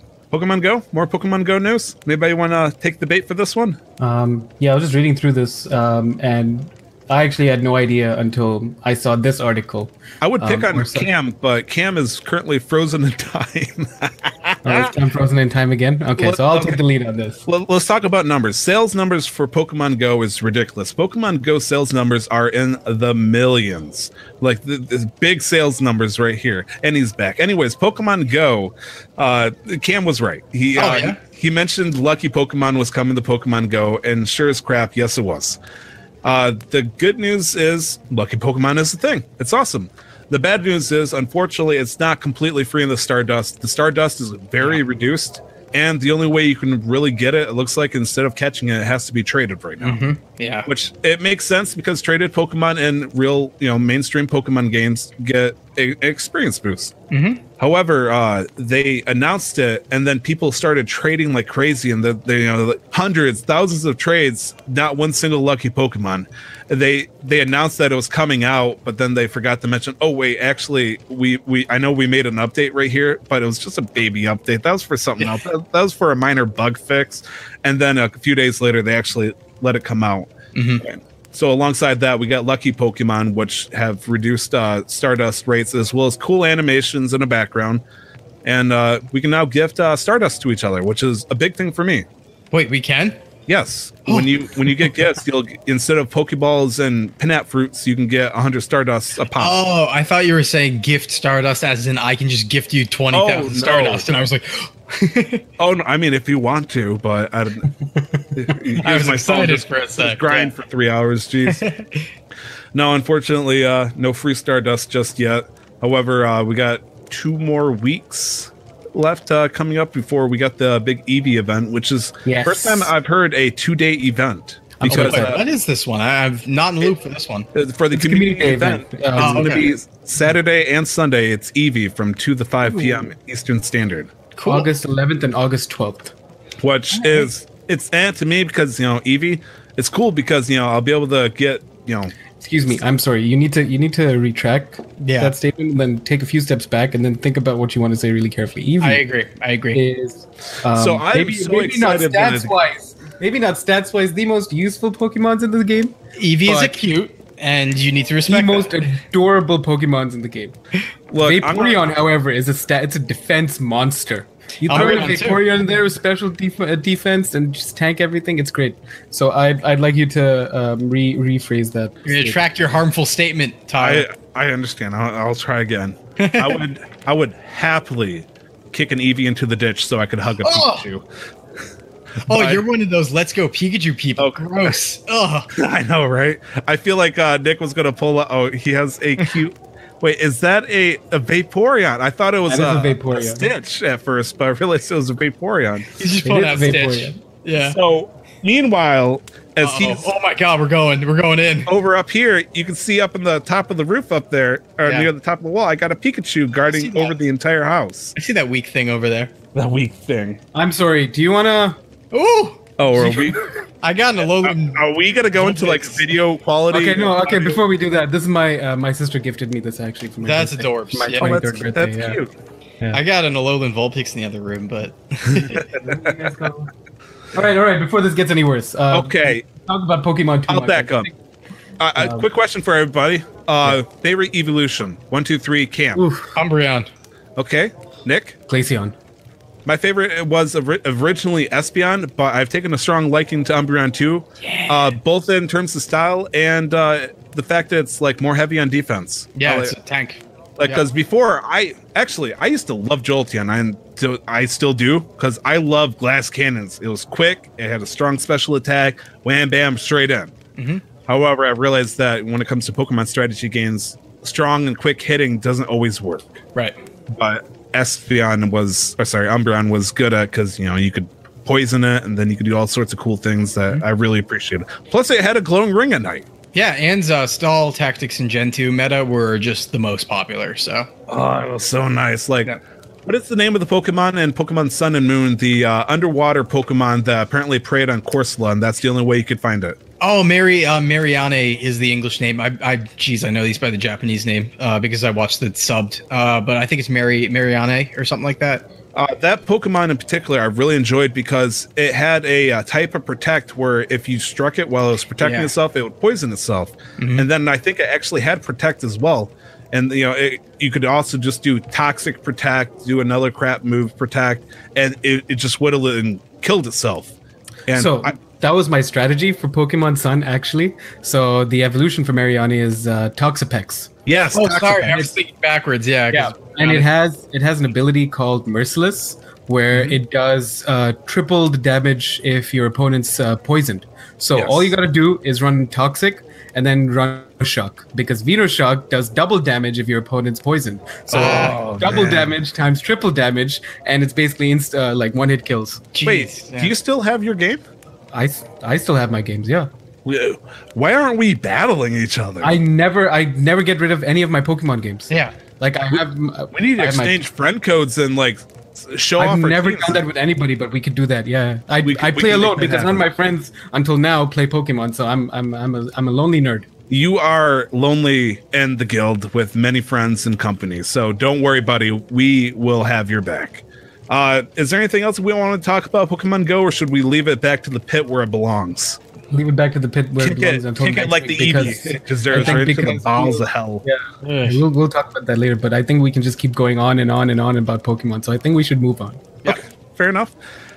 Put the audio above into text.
Pokemon Go, more Pokemon Go news. Anybody want to take the bait for this one? Um, yeah, I was just reading through this, um, and I actually had no idea until I saw this article. I would pick Um, on or Cam, but Cam is currently frozen in time. Oh, it's time frozen in time again. Okay, so I'll Okay. take the lead on this. Well, let's talk about numbers. Sales numbers for Pokemon Go is ridiculous. Pokemon Go sales numbers are in the millions, like the, the big sales numbers right here. And he's back. Anyways, Pokemon Go. Uh, Cam was right. He Oh, uh, yeah? he mentioned Lucky Pokemon was coming to Pokemon Go, and sure as crap, yes, it was. Uh, the good news is Lucky Pokemon is a thing. It's awesome. The bad news is, unfortunately, it's not completely free in the Stardust. The Stardust is very reduced, and the only way you can really get it, it looks like instead of catching it, it has to be traded right now. yeah. Which it makes sense because traded Pokemon in real, you know, mainstream Pokemon games get a, a experience boost. However, uh, they announced it, and then people started trading like crazy, and the, they, you know, like hundreds, thousands of trades, not one single lucky Pokemon. They they announced that it was coming out, but then they forgot to mention. Oh wait, actually, we we I know we made an update right here, but it was just a baby update. That was for something else. That, that was for a minor bug fix, and then a few days later, they actually let it come out. So alongside that, we got lucky Pokemon, which have reduced uh, Stardust rates as well as cool animations in the background, and uh, we can now gift uh, Stardust to each other, which is a big thing for me. Wait, we can? Yes, when you when you get gifts, you'll instead of Pokeballs and Pinap fruits, you can get 100 Stardust a pop. Oh, I thought you were saying gift Stardust, as in I can just gift you twenty thousand Oh, no. Stardust, and I was like, Oh, no, I mean, if you want to, but I, don't- I was my excited just- for a just Grind yeah. for three hours, jeez. no, unfortunately, uh, no free Stardust just yet. However, uh, we got two more weeks left uh, coming up before we got the big Eevee event, which is Yes. first time I've heard a two-day event oh, because wait, uh, what is this one? I- I'm not in the loop for this one. for the It's community, community event, event. it's Oh, going to be Saturday and Sunday. It's Eevee from 2 to 5 p.m. Eastern Standard. Cool. August 11th and August 12th. which is it's and to me because you know Eevee, it's cool because you know I'll be able to get you know Excuse me. I'm sorry. You need to you need to retract Yeah. that statement and then take a few steps back and then think about what you want to say really carefully. Eevee I agree. I agree. is um, So I'm maybe, so maybe not excited when stats wise. Maybe not stats wise the most useful Pokemons in the game. Eevee is a cute, and you need to The respect most that. adorable Pokemons in the game. look. Vaporeon, not- however, is a stat. It's a defense monster. You I'm throw a Vaporeon too. Vaporeon in there with special def- uh, defense and just tank everything. It's great. So I'd, I'd like you to um, re rephrase that. You're gonna track your harmful statement, Ty. I I understand. I'll, I'll try again. I would I would happily kick an Eevee into the ditch so I could hug a Oh! Pikachu. oh, but- you're one of those "Let's go Pikachu" people. Oh, Gross. Ugh. I know, right? I feel like uh, Nick was gonna pull. out Oh, he has a cute. Wait, is that a, a Vaporeon? I thought it was That is a, a Vaporeon. Stitch at first, but I realized it was a Vaporeon. He's just It pulling out Stitch. Vaporeon. Yeah. So, meanwhile, as Uh-oh. he's Oh my God, we're going. We're going in. over up here, you can see up in the top of the roof up there, or Yeah. near the top of the wall, I got a Pikachu guarding over the entire house. I see that weak thing over there. That weak thing. I'm sorry. Do you wanna? Ooh. Oh, are we? I got an Alolan. Are we gonna go into like video quality? Okay, no, okay. Before we do that, this is my uh, my sister gifted me this actually for my That's birthday, adorbs, My yeah. Oh, 23rd that's, birthday. that's yeah. cute. I got an Alolan Vulpix in the other room, but all right, all right. Before this gets any worse, uh, Okay, Talk about Pokemon. Too I'll much. back up. Uh, uh, Um, quick question for everybody. Uh, favorite evolution? One, two, three. Cam. Oof, Umbreon. Okay, Nick. Glaceon. My favorite was originally Espeon, but I've taken a strong liking to Umbreon too. Uh, both in terms of style and uh, the fact that it's like more heavy on defense. Yeah, Uh, it's a tank. like yeah. because before I actually I used to love Jolteon and I still do because I love glass cannons. It was quick, it had a strong special attack, wham bam straight in. Mm-hmm. However, I realized that when it comes to Pokemon strategy games, strong and quick hitting doesn't always work. Right. But Espeon was, or sorry, Umbreon was good at because you know you could poison it and then you could do all sorts of cool things that Mm-hmm. I really appreciated. Plus, it had a glowing ring at night. Yeah, and uh, stall tactics in Gen 2 meta were just the most popular. So Oh, it was so nice. Like, Yeah. what is the name of the Pokemon in Pokemon Sun and Moon? The uh, underwater Pokemon that apparently preyed on Corsola, and that's the only way you could find it. Oh, Mary uh, Mareanie is the English name. I, I, geez, I know these by the Japanese name uh, because I watched it subbed. Uh, but I think it's Mary Mareanie or something like that. Uh, that Pokemon in particular, I really enjoyed because it had a uh, type of protect where if you struck it while it was protecting Yeah. itself, it would poison itself. And then I think it actually had protect as well. And you know, it, you could also just do toxic protect, do another crap move protect, and it, it just whittled it and killed itself. And so I, that was my strategy for Pokemon Sun, actually. So the evolution for Mareanie is uh, Toxapex. yes, Oh, toxic- sorry, I was thinking backwards. Yeah, 'cause and it has it has an ability called Merciless, where Mm-hmm. it does uh, triple the damage if your opponent's uh, poisoned. So Yes. all you gotta do is run Toxic and then run Shock because Venoshock does double damage if your opponent's poisoned. So Oh, double man. damage times triple damage, and it's basically inst- uh, like one hit kills. Wait, Jeez, do you still have your game? I, s- I still have my games, yeah. Why aren't we battling each other? I never I never get rid of any of my Pokemon games. Yeah. Like I have. we need to I have my- exchange friend codes and like s- show off. I've never teams. done that with anybody, but we could do that. Yeah, I, could- I play could make alone that because none of my friends until now play Pokemon. So I'm I'm I'm a I'm a lonely nerd. You are lonely in the guild with many friends and companies, so don't worry, buddy. We will have your back. Uh, is there anything else we want to talk about Pokemon Go, or should we leave it back to the pit where it belongs? Leave it back to the pit where Kick it belongs it, kick it like the week Eevee, because because there's think right to the balls of hell. yeah, we'll we'll talk about that later. But I think we can just keep going on and on and on about Pokemon. So I think we should move on. Okay, fair enough.